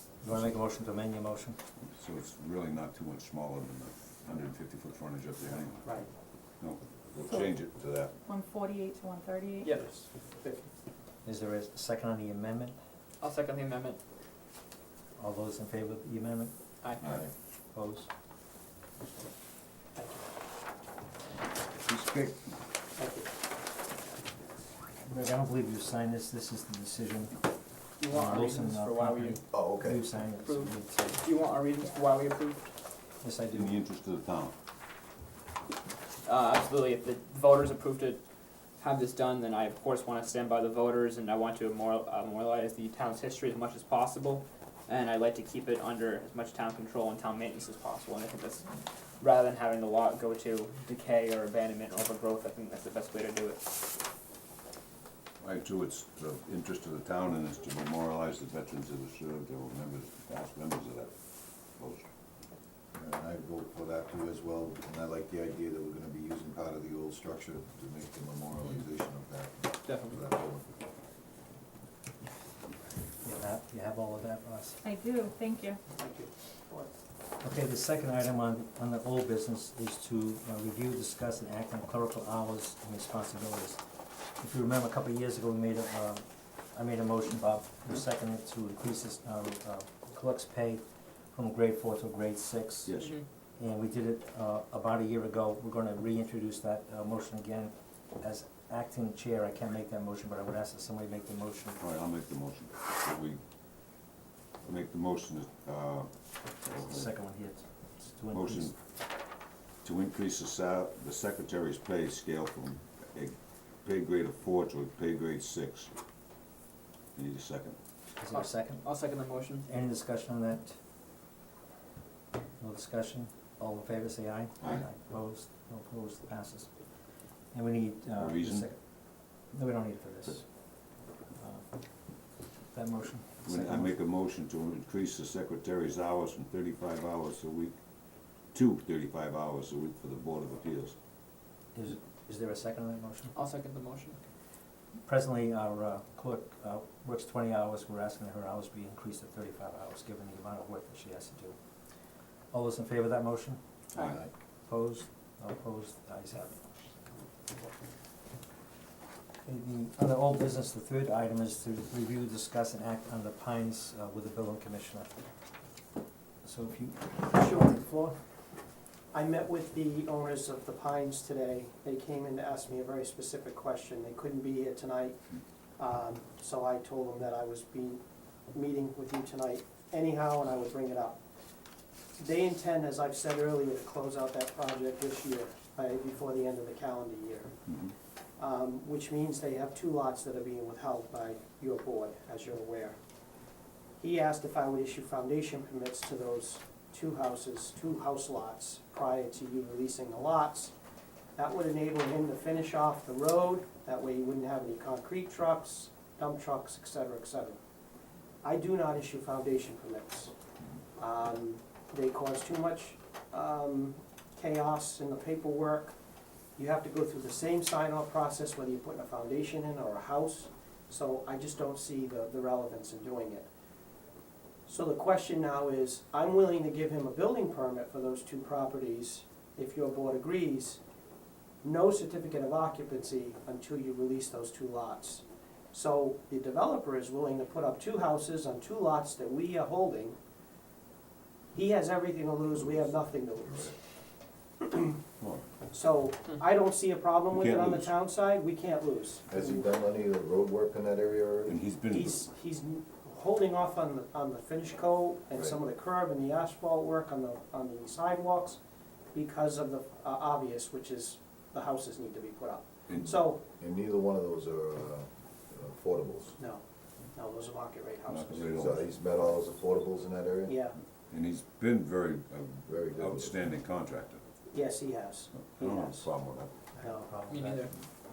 You wanna make a motion to amend your motion? so it's really not too much smaller than the hundred and fifty foot frontage up there anyway. right, No, we'll change it to that. One forty-eight to one thirty-eight? Yes, fifty. Is there a second on the amendment? I'll second the amendment. All those in favor of the amendment, Aye. Aye. opposed? It's big. thank you. Rick, I don't believe you signed this, this is the decision. You want our Wilson, reasons uh, for why we, property. Oh, okay. You signed it, so Approved. you take it. you want our reasons for why we approved? Yes, I do. In the interest of the town. Uh, absolutely, if the voters approve to have this done, then I of course wanna stand by the voters and I want to immor- uh, memorialize the town's history as much as possible. And I'd like to keep it under as much town control and town maintenance as possible, and I think that's, rather than having the lot go to decay or abandonment or overgrowth, I think that's the best way to do it. Right, too, it's the interest of the town and it's to memorialize the veterans that have served, they were members, past members of that post. And I vote for that too as well, and I like the idea that we're gonna be using part of the old structure to make the memorialization of that, Definitely. of that building. You have, you have all of that, Ross? I do, thank you. Thank you. Board. Okay, the second item on, on the old business is to uh, review, discuss, and act on clerical hours and responsibilities. If you remember, a couple of years ago, we made a, uh, I made a motion, Bob, you seconded to increase this, uh, uh, clerk's pay from grade four to grade six. Yes. And we did it, uh, about a year ago, we're gonna reintroduce that, uh, motion again. As acting chair, I can't make that motion, but I would ask that somebody make the motion. All right, I'll make the motion. So we make the motion, uh, The second one here, it's to increase. motion to increase the sal- the secretary's pay scale from a pay grade of four to a pay grade six. I Need a second. Is there a second? I'll second the motion. Any discussion on that? No discussion? All in favor, say aye. Aye. Opposed? No opposed, passes. And we need, uh. A the reason? sec- No, we don't need it for this. Uh, That motion. When I second make a motion to increase the secretary's hours from thirty-five hours a week to thirty-five hours a week for the Board of Appeals. motion. Is, is there a second on that motion? I'll second the motion. Presently, our uh, clerk uh, works twenty hours, we're asking that her hours be increased to thirty-five hours, given the amount of work that she has to do. All those in favor of that motion? Aye. Opposed? No opposed? The ayes have it. Okay, The other old business, the third item is to review, discuss, and act on the pines uh, with the building commissioner. So if you, Sure. floor? I met with the owners of the Pines today. They came in to ask me a very specific question. They couldn't be here tonight. Um, so I told them that I was be, meeting with you tonight anyhow, and I would bring it up. They intend, as I've said earlier, to close out that project this year, by, before the end of the calendar year. Mhm. Um, which means they have two lots that are being withheld by your board, as you're aware. He asked if I would issue foundation permits to those two houses, two house lots, prior to you releasing the lots. That would enable him to finish off the road, that way you wouldn't have any concrete trucks, dump trucks, et cetera, et cetera. I do not issue foundation permits. Um, they cause too much, um, chaos in the paperwork. You have to go through the same sign-off process whether you're putting a foundation in or a house, so I just don't see the, the relevance in doing it. So the question now is, I'm willing to give him a building permit for those two properties if your board agrees. No certificate of occupancy until you release those two lots. So the developer is willing to put up two houses on two lots that we are holding. He has everything to lose, we have nothing to lose. Well, So I don't see a problem We with it can't on the lose. town side, we can't lose. Has he done any of the road work in that area already? And he's been, He's, he's holding off on the, on the finish coat and some of the curb and the asphalt work on the, on the sidewalks because of the uh, obvious, which is the houses need to be put up. and So, And neither one of those are uh, affordables. no, no, those are market rate Market houses. rate. So he's met all those affordables in that area? Yeah, and he's been very uh, Very good. outstanding contractor. yes, he has, I don't have a problem with that. no. problem Me with that. neither.